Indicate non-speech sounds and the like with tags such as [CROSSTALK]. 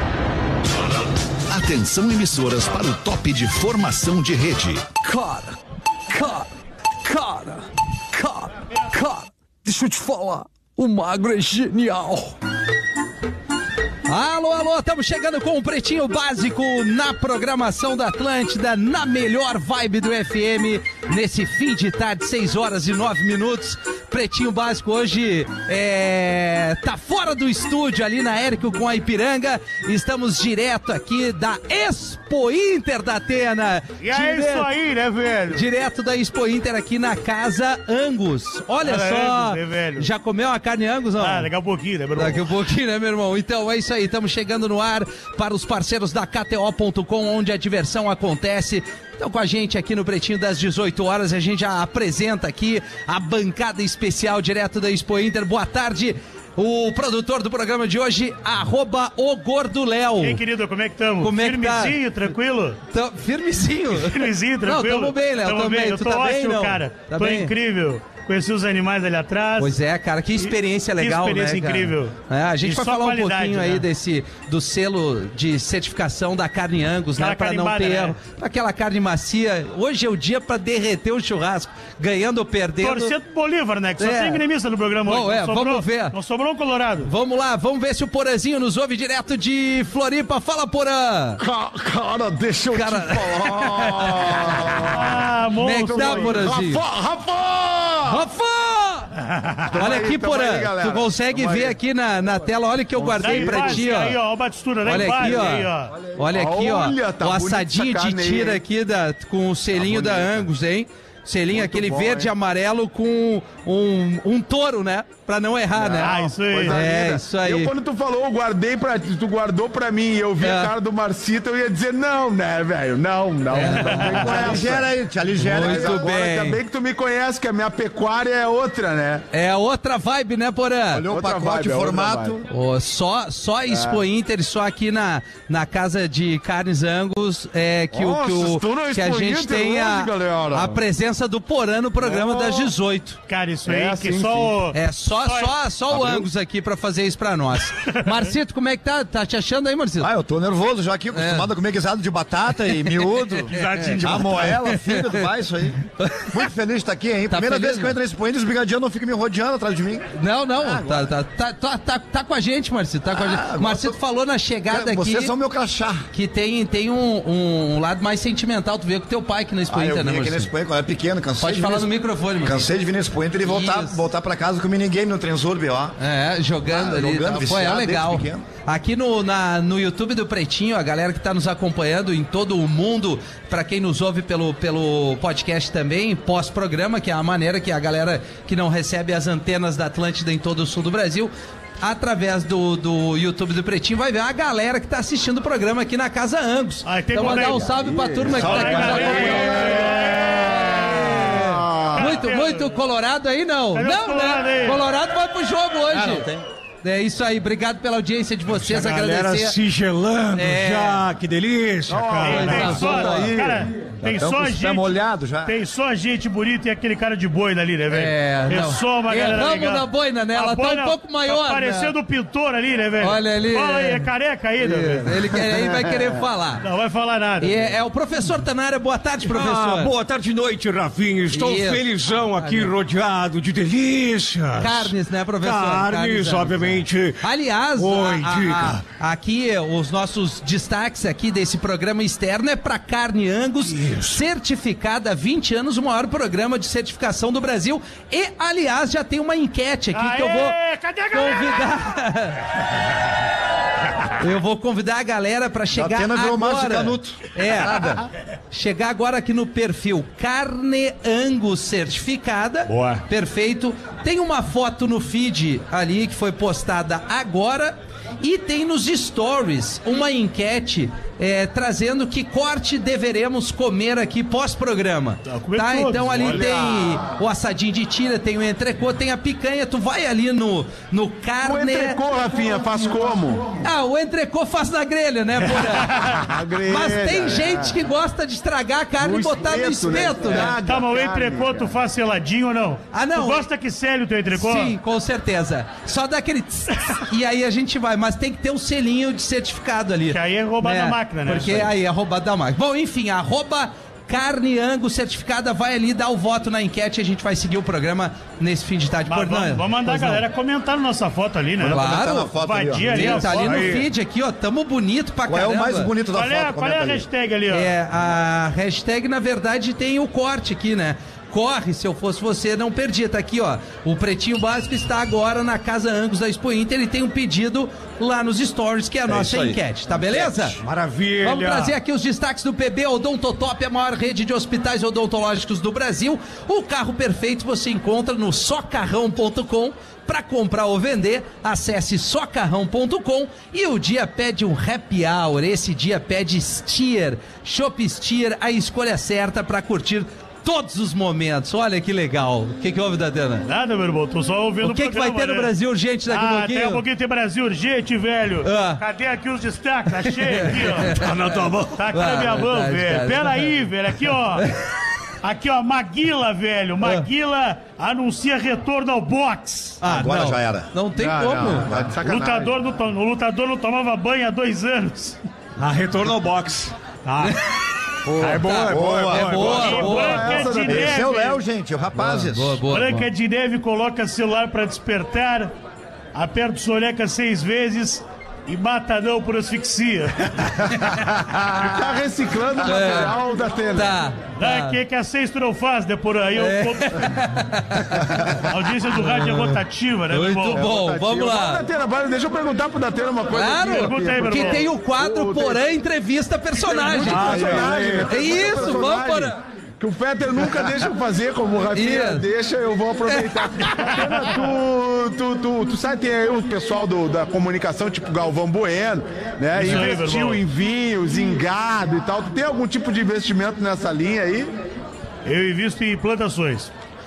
Atenção emissoras para o top de formação de rede. Cara, cara, cara, cara, cara, deixa eu te falar, o magro é genial. Alô, alô, estamos chegando com o Pretinho Básico na programação da Atlântida, na melhor vibe do FM, nesse fim de tarde, 6 horas e 9 minutos. Pretinho Básico hoje é, tá fora do estúdio ali na Érico com a Ipiranga. Estamos direto aqui da Expo Inter da Atena. E é Dire- isso aí, né, velho? Direto da Expo Inter aqui na Casa Angus. Olha Cara, só, Angus, né, velho? já comeu a carne Angus? Não? Ah, daqui a pouquinho, né, meu irmão? Daqui a pouquinho, né, meu irmão? Então é isso aí, estamos chegando no ar para os parceiros da KTO.com, onde a diversão acontece. Então, com a gente aqui no Pretinho das 18 horas, a gente já apresenta aqui a bancada especial direto da Expo Inter. Boa tarde, o produtor do programa de hoje, arroba o Gordo Léo. E aí, querido, como é que estamos? Como é que tá? Firmezinho, tranquilo? Tá firmezinho. Firmezinho, tranquilo? Não, tamo bem, Léo, Tamo tamo bem. Eu Tu tô tá bem, ótimo, não? cara. Tá tô bem? incrível. Conheci os animais ali atrás. Pois é, cara, que experiência Que legal, experiência né, cara? incrível. É, a gente E vai só falar um qualidade, pouquinho aí né? desse do selo de certificação da carne Angus, né, Aquela para não carimbada, ter né? erro, pra aquela carne macia. Hoje é o dia pra derreter o churrasco, ganhando ou perdendo. Torcer pro Bolívar, né? Que só É. tem gremista no programa Bom, hoje. Não é, sobrou- vamos ver. Não sobrou um colorado. Vamos lá, vamos ver se o Porazinho nos ouve direto de Floripa. Fala, Porã! Ca- Cara, deixa eu Cara- te [LAUGHS] falar. Ah, Como é que monstro. tá, aí. Porazinho? Rafa, Rafa! [LAUGHS] Rafa! Olha aí, aqui, tamo aí, Porã, galera. tu consegue Tamo ver aí. aqui na, na tela, olha o que eu guardei Daí pra vai, ti, Aí, ó. ó, a Batistura, daí Olha vai, aqui, aí, ó. ó. Olha aqui, ó. Olha, tá o bonito assadinho essa de carne aí, tira hein? aqui da, com o selinho Tá da bonita. Angus, hein? Selinho Muito aquele bom, verde e hein? amarelo com um, um touro, né? Pra não errar, né? Ah, isso aí. Coisa É, linda. isso aí. Eu, quando tu falou, eu guardei pra ti, tu guardou pra mim e eu vi É. a cara do Marcito, eu ia dizer, não, né, velho? Não, não. não vem com essa. aí, te aligera. Mas Muito agora, bem. Ainda bem que tu me conhece, que a minha pecuária é outra, né? É outra vibe, né, Porã? Olhou o Outra pacote, vibe, é o outra formato. Ô, só, só É. Expo Inter, só aqui na, na casa de carnes Angus, é que o que, Nossa, o, estou na que a Expo gente Inter tem a, hoje, galera. a presença do Porã no Ó. programa das 18. Cara, isso aí, É, que sim, só... o- É, só, Só- só, só o Angus aqui pra fazer isso pra [LAUGHS] nós. Marcito, como é que tá? Tá te achando aí, Marcito? Ah, eu tô nervoso já aqui, acostumado a comer guisado de batata e miúdo. Guisadinho de a batata. moela, filho do pai, isso aí. Muito feliz de estar aqui, hein? Tá Primeira feliz, vez que eu entro nesse poente, os brigadianos não ficam me rodeando atrás de mim. Não, não. Ah, tá, tá, tá, tá, tá, tá com a gente, Marcito. Tá com a gente. Marcito falou na chegada aqui É, Vocês são meu crachá. que tem, tem um, um, um lado mais sentimental. Tu veio com teu pai que não Expo Ah, eu Inter, né, vim aqui nesse Marcito? poente, quando eu era pequeno, cansei Pode de falar vir no nesse- microfone, Marcito. Cansei de vir nesse poente e voltar, Isso. voltar pra casa com minigame no Trenzurbe, ó. É, jogando Ah, ali. jogando, Foi é viciado desde legal. pequeno. Aqui no, na- no YouTube do Pretinho, a galera que está nos acompanhando em todo o mundo, para quem nos ouve pelo, pelo podcast também, pós-programa, que é a maneira que a galera que não recebe as antenas da Atlântida em todo o sul do Brasil. Através do, do YouTube do Pretinho, vai ver a galera que está assistindo o programa aqui na Casa Angus. Ah, e tem então, mandar um boneco. salve pra turma que tá Fala aqui aí, nos galera. acompanhando. Muito, Cadê- muito colorado aí, não. Cadê os não, colorado né? aí? Colorado vai pro jogo Ah, hoje. É isso aí, obrigado pela audiência de vocês, A galera agradecer. se gelando É. já, que delícia, Tem, cara. tem Mas só, vamos aí. cara, Tá tem Então, só com os pés gente... molhado já. Tem só gente bonita e aquele cara de boina ali, né, velho? É, não. só uma É, galera vamos legal. na boina, né? A Ela tá um boina pouco maior, né? Tá parecendo o pintor ali, né, velho? Olha ali, Fala aí, é. é careca ainda, velho? Ele, quer- ele vai querer falar. Não vai falar nada. E é, é o professor Tanara, boa tarde, professor. Ah, boa tarde e noite, Rafinha. Estou Isso. felizão aqui, Olha. rodeado de delícias. Carnes, né, professor? Carnes, Carnes, é. obviamente. Aliás, Oi, a- a- diga. a- aqui os nossos destaques aqui desse programa externo é para carne Angus, certificada há 20 anos, o maior programa de certificação do Brasil. E, aliás, já tem uma enquete aqui que eu vou Aê, cadê a galera? convidar. [LAUGHS] Eu vou convidar a galera para chegar Datena virou Márcio agora. Canuto. É. Chegar agora aqui no perfil Carne Angus certificada. Boa. Perfeito. Tem uma foto no feed ali que foi postada agora e tem nos stories uma enquete é, trazendo que corte deveremos comer aqui pós-programa. Tá, comer Tá, todos, então ali olha. tem o assadinho de tira, tem o entrecô, tem a picanha. Tu vai ali no, no O carne. entrecô, Rafinha, faz como? Ah, o entrecô faz na grelha, né, Porã? A grelha, Mas É, tem né? gente que gosta de estragar a carne No e botar no espeto, né? espeto, né? É, Nada, Tá, mas o carne, entrecô tu cara. faz seladinho ou não? Ah, não. Tu gosta que selle o teu entrecô? Sim, com certeza. Só dá aquele tss, tss, e aí a gente vai, mas tem que ter um selinho de certificado ali. Que aí é roubado da máquina, né? Porque Isso aí. aí é roubado da máquina. Bom, enfim, arroba carne ango certificada, vai ali dar o voto na enquete e a gente vai seguir o programa nesse fim de tarde. Mas Por- vamos, não, vamos mandar a pois não. galera comentar na nossa foto ali, né? Claro. Tá na foto ali, ó. Vadia ali, Sim, a tá ali foto. no Aí. feed aqui, ó. Tamo bonito pra Qual é caramba. o mais bonito da Qual é, foto? qual é a Comenta aí. hashtag ali, ó? É, a hashtag, na verdade, tem o corte aqui, né? Corre, se eu fosse você, não perdia. Tá aqui, ó. O Pretinho Básico está agora na Casa Angus da Expo Inter e tem um pedido lá nos stories, que é a nossa isso aí. enquete, tá beleza? Maravilha. Vamos trazer aqui os destaques do PB Odontotop, a maior rede de hospitais odontológicos do Brasil. O carro perfeito você encontra no socarrão.com. Para comprar ou vender, acesse socarrão.com e o dia pede um happy hour. Esse dia pede Steer, Shop Steer, a escolha certa para curtir todos os momentos. Olha que legal. O que, que houve, Dadana? Nada, meu irmão, tô só ouvindo O que, que vai programa, ter no né? Brasil urgente daqui a Ah, daqui a pouquinho? pouquinho tem Brasil urgente, velho. Ah. Cadê aqui os destaques? Achei [LAUGHS] aqui, ó. Tá na tua mão. Tá aqui Ah, na minha mão, verdade, cara. velho. Pera aí, velho. Aqui, ó. Aqui, ó. Maguila, Ah. velho. Maguila anuncia retorno ao boxe. Ah, Agora não. já era. Não tem Não, como. não, tá de sacanagem. Lutador não to- o lutador não tomava banho há dois anos. Ah, retorno ao box. Tá. Ah, é boa, é boa, é boa, é boa, E boa. Branca de Esse é o Léo, Neve. gente, o rapazes. Boa, boa, boa. Branca de Neve coloca celular pra despertar, aperta o soneca seis vezes e mata não por asfixia. Tá reciclando o material da tela. É. Tá. Tá, que, que a seis tu não faz, né? Por aí eu. É. [LAUGHS] A audiência do rádio é rotativa, né, meu Muito É irmão? bom, vamos lá. Datena, para- deixa eu perguntar pro Datena uma coisa. Claro, Pergunta aí, meu que irmão. tem o quadro Ô, Porã entrevista personagem. Ah, é, personagem, né? Tem muita isso, vamos personagem para. Que o Fetter nunca deixa eu fazer, como o Rafinha Isso. deixa, eu vou É, [LAUGHS] aproveitar. Datena, tu, tu, tu, tu sabe, tem aí o pessoal do- da comunicação, tipo Galvão Bueno, né? Isso aí, meu Investiu irmão. em vinhos, em gado e tal. Tu tem algum tipo de investimento nessa linha aí? Eu invisto em plantações.